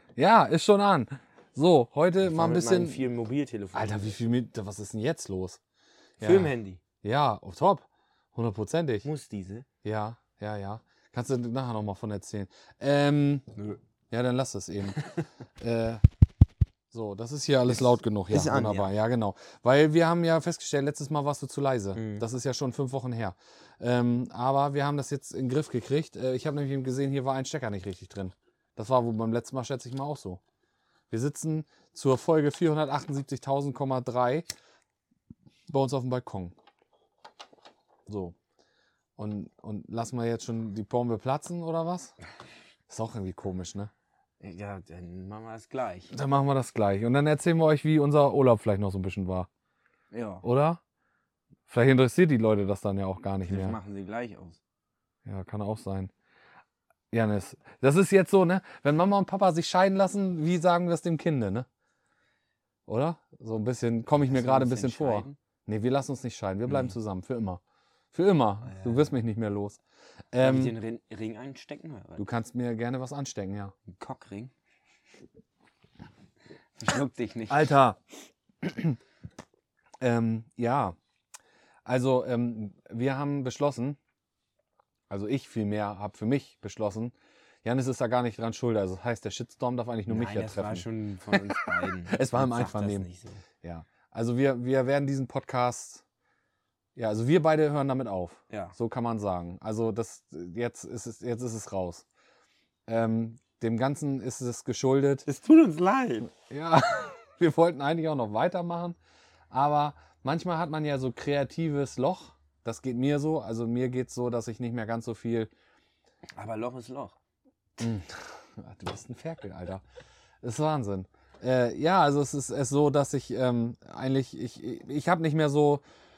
Ja, ist schon an. So, heute mal ein bisschen. viel Mobiltelefon. Alter, wie viel mit. Was ist denn jetzt los? Ja. Filmhandy. Ja, auf top. Hundertprozentig. Muss diese? Ja, ja, ja. Kannst du nachher nochmal von erzählen. Ähm, Nö. ja, dann lass das eben. äh, so, das ist hier alles laut genug. Ja, ist an, wunderbar. ja. genau. Weil wir haben ja festgestellt, letztes Mal warst du zu leise. Mhm. Das ist ja schon fünf Wochen her. Ähm, aber wir haben das jetzt in den Griff gekriegt. Äh, ich habe nämlich eben gesehen, hier war ein Stecker nicht richtig drin. Das war wohl beim letzten Mal, schätze ich mal, auch so. Wir sitzen zur Folge 478.000,3 bei uns auf dem Balkon. So. Und, und lassen wir jetzt schon die Bombe platzen oder was? Ist auch irgendwie komisch, ne? Äh, Ja, dann machen wir es gleich. Dann machen wir das gleich. Und dann erzählen wir euch, wie unser Urlaub vielleicht noch so ein bisschen war. Ja. Oder? Vielleicht interessiert die Leute das dann ja auch gar nicht Das mehr. machen sie gleich aus. Ja, kann auch sein. Janis, das ist jetzt so, ne? Wenn Mama und Papa sich scheiden lassen, wie sagen wir es dem Kinde, ne? Oder? So ein bisschen, komme ich mir Lassen wir gerade ein uns bisschen vor. entscheiden? Nee, wir lassen uns nicht scheiden. Wir bleiben Nee. zusammen, für immer. Für immer. Ah, ja, Du ja. wirst mich nicht mehr los. Darf ich Ähm, den Rin Ring einstecken? Oder was? du kannst mir gerne was anstecken, ja. Ein Cockring? Verschluck dich nicht. Alter. ähm, ja. Also, ähm, wir haben beschlossen, also ich vielmehr habe für mich beschlossen, Janis ist da gar nicht dran schuld. Also das heißt, der Shitstorm darf eigentlich nur mich ja das treffen. war schon von uns beiden. Es war im Jetzt sag das Einvernehmen. nicht so. Ja. Also wir, wir werden diesen Podcast. Ja, also wir beide hören damit auf. Ja. So kann man sagen. Also das jetzt ist es, jetzt ist es raus. Ähm, dem Ganzen ist es geschuldet, Es tut uns leid. Ja, wir wollten eigentlich auch noch weitermachen, aber manchmal hat man ja so kreatives Loch. Das geht mir so. Also mir geht es so, dass ich nicht mehr ganz so viel. Aber Loch ist Loch. Ah, Du bist ein Ferkel, Alter. Das ist Wahnsinn. Äh, ja, also es ist, es so, dass ich ähm, eigentlich, ich, ich habe nicht mehr so.